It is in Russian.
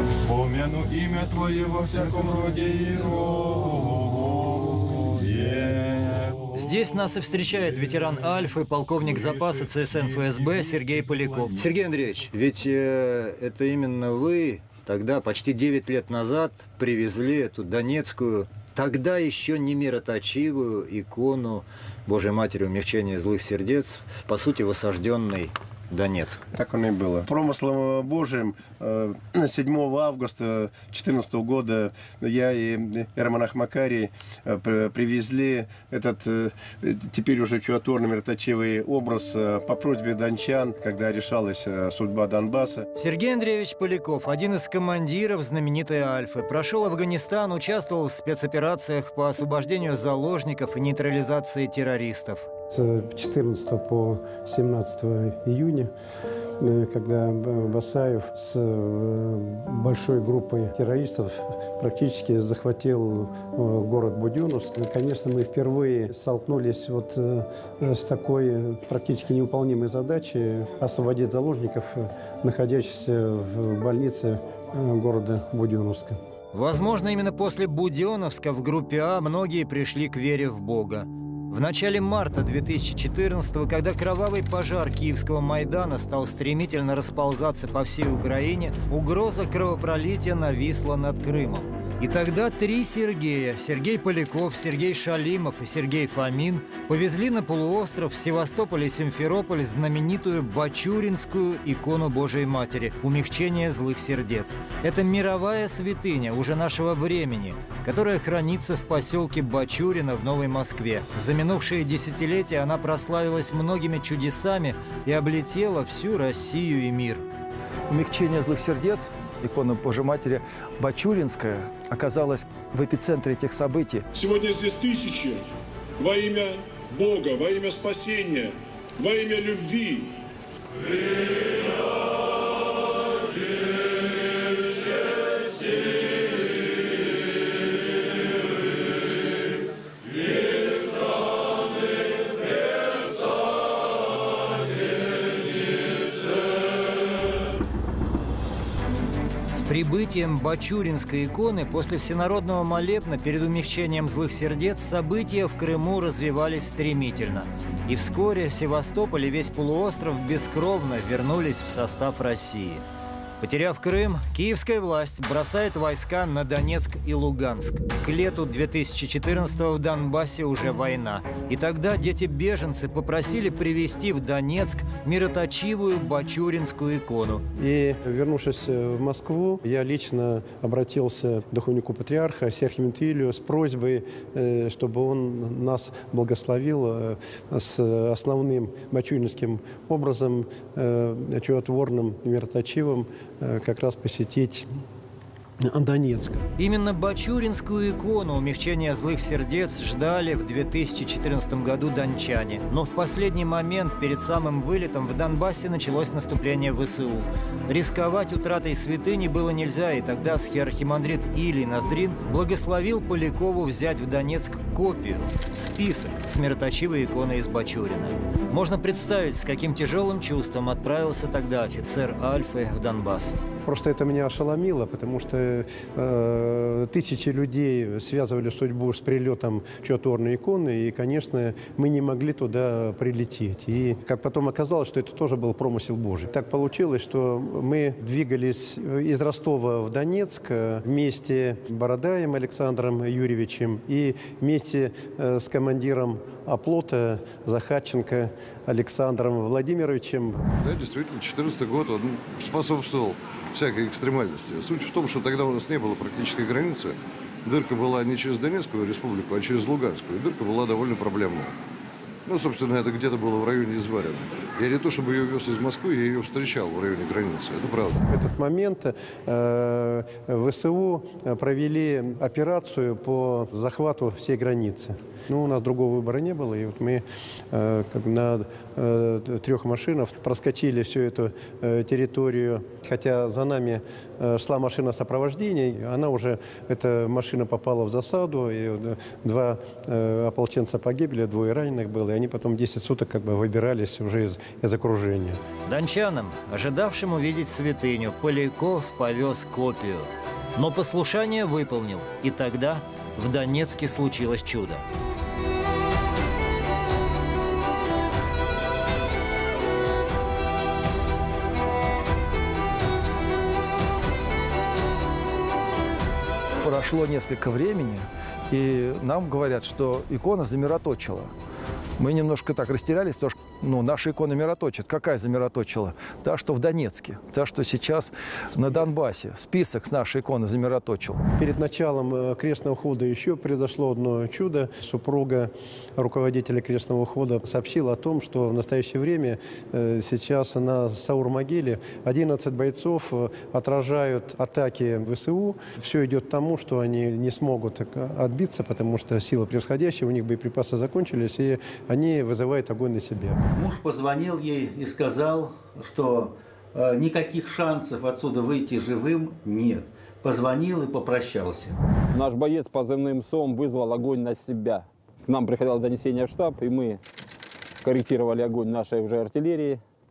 Помяну имя Твое во всяком роде и роде. Здесь нас и встречает ветеран Альфы, полковник запаса ЦСН ФСБ Сергей Поляков. Сергей Андреевич, ведь э, это именно вы тогда, почти 9 лет назад, привезли эту донецкую, тогда еще не мироточивую икону Божьей Матери умягчения злых сердец, по сути, в осажденный Донецк. Так оно и было. Промыслом Божьим э, 7 августа 2014 года я и Романах Макарий э, при- привезли этот э, теперь уже чудотворный мироточивый образ э, по просьбе дончан, когда решалась э, судьба Донбасса. Сергей Андреевич Поляков, один из командиров знаменитой Альфы, прошел Афганистан, участвовал в спецоперациях по освобождению заложников и нейтрализации террористов. С 14 по 17 июня, э, когда Басаев с э, большой группой террористов практически захватил э, город Буденновск, конечно, мы впервые столкнулись вот с такой практически невыполнимой задачей освободить заложников, находящихся в больнице города Буденновска. Возможно, именно после Буденовска в группе А многие пришли к вере в Бога. В начале марта 2014 когда кровавый пожар Киевского Майдана стал стремительно расползаться по всей Украине, угроза кровопролития нависла над Крымом. И тогда три Сергея – Сергей Поляков, Сергей Шалимов и Сергей Фомин – повезли на полуостров Севастополь и Симферополь знаменитую Бачуринскую икону Божией Матери – умягчение злых сердец. Это мировая святыня уже нашего времени, которая хранится в поселке Бачурино в Новой Москве. За минувшие десятилетия она прославилась многими чудесами и облетела всю Россию и мир. Умягчение злых сердец, икона Божьей Матери, Бачуринская, оказалась в эпицентре этих событий. Сегодня здесь тысячи во имя Бога, во имя спасения, во имя любви. С прибытием Бачуринской иконы после всенародного молебна перед умягчением злых сердец события в Крыму развивались стремительно. И вскоре Севастополь и весь полуостров бескровно вернулись в состав России. Потеряв Крым, киевская власть бросает войска на Донецк и Луганск. К лету 2014 в Донбассе уже война. И тогда дети-беженцы попросили привезти в Донецк мироточивую Бачуринскую икону. И, вернувшись э, в Москву, я лично обратился к духовнику патриарха Серхию Митвилию с просьбой, э, чтобы он нас благословил э, с основным бачуринским образом, чудотворным, мироточивым, как раз посетить Донецк. Именно Бачуринскую икону умягчения злых сердец ждали в 2014 году дончане. Но в последний момент, перед самым вылетом, в Донбассе началось наступление ВСУ. Рисковать утратой святыни было нельзя, и тогда схиархимандрит Илий Ноздрин благословил Полякову взять в Донецк копию, список с мироточивой иконой из Бачурина. Можно представить, с каким тяжелым чувством отправился тогда офицер Альфы в Донбасс. Просто это меня ошеломило, потому что э, тысячи людей связывали судьбу с прилетом чудотворной иконы, и, конечно, мы не могли туда прилететь. И как потом оказалось, что это тоже был промысел Божий. Так получилось, что мы двигались из Ростова в Донецк э, вместе с Бородаем Александром Юрьевичем и вместе э, с командиром оплота Захарченко Александром Владимировичем. Да, действительно, 2014 год он способствовал всякой экстремальности. Суть в том, что тогда у нас не было практической границы. Дырка была не через Донецкую республику, а через Луганскую. И дырка была довольно проблемная. Ну, собственно, это где-то было в районе Изварина. Я не то, чтобы ее вез из Москвы, я ее встречал в районе границы. Это правда. В этот момент э, ВСУ провели операцию по захвату всей границы. Но у нас другого выбора не было. И вот мы э, как на э, трех машинах проскочили всю эту э, территорию. Хотя за нами э, шла машина сопровождения, она уже, эта машина попала в засаду, и э, два э, ополченца погибли, двое раненых было, они потом 10 суток как бы выбирались уже из, из окружения. Дончанам, ожидавшим увидеть святыню, Поляков повез копию. Но послушание выполнил, и тогда в Донецке случилось чудо. Прошло несколько времени, и нам говорят, что икона замироточила. Мы немножко так растерялись, потому что ну, наша икона мироточит. Какая замироточила? Та, что в Донецке, та, что сейчас на Донбассе. Список с нашей иконы замироточил. Перед началом э, крестного хода еще произошло одно чудо. Супруга руководителя крестного хода сообщила о том, что в настоящее время э, сейчас на Саур-могиле 11 бойцов э, отражают атаки ВСУ. Все идет к тому, что они не смогут отбиться, потому что силы превосходящие, у них боеприпасы закончились, и они вызывают огонь на себя. Муж позвонил ей и сказал, что э, никаких шансов отсюда выйти живым нет. Позвонил и попрощался. Наш боец позывным СОМ вызвал огонь на себя. Нам приходило донесение в штаб, и мы корректировали огонь нашей уже артиллерии.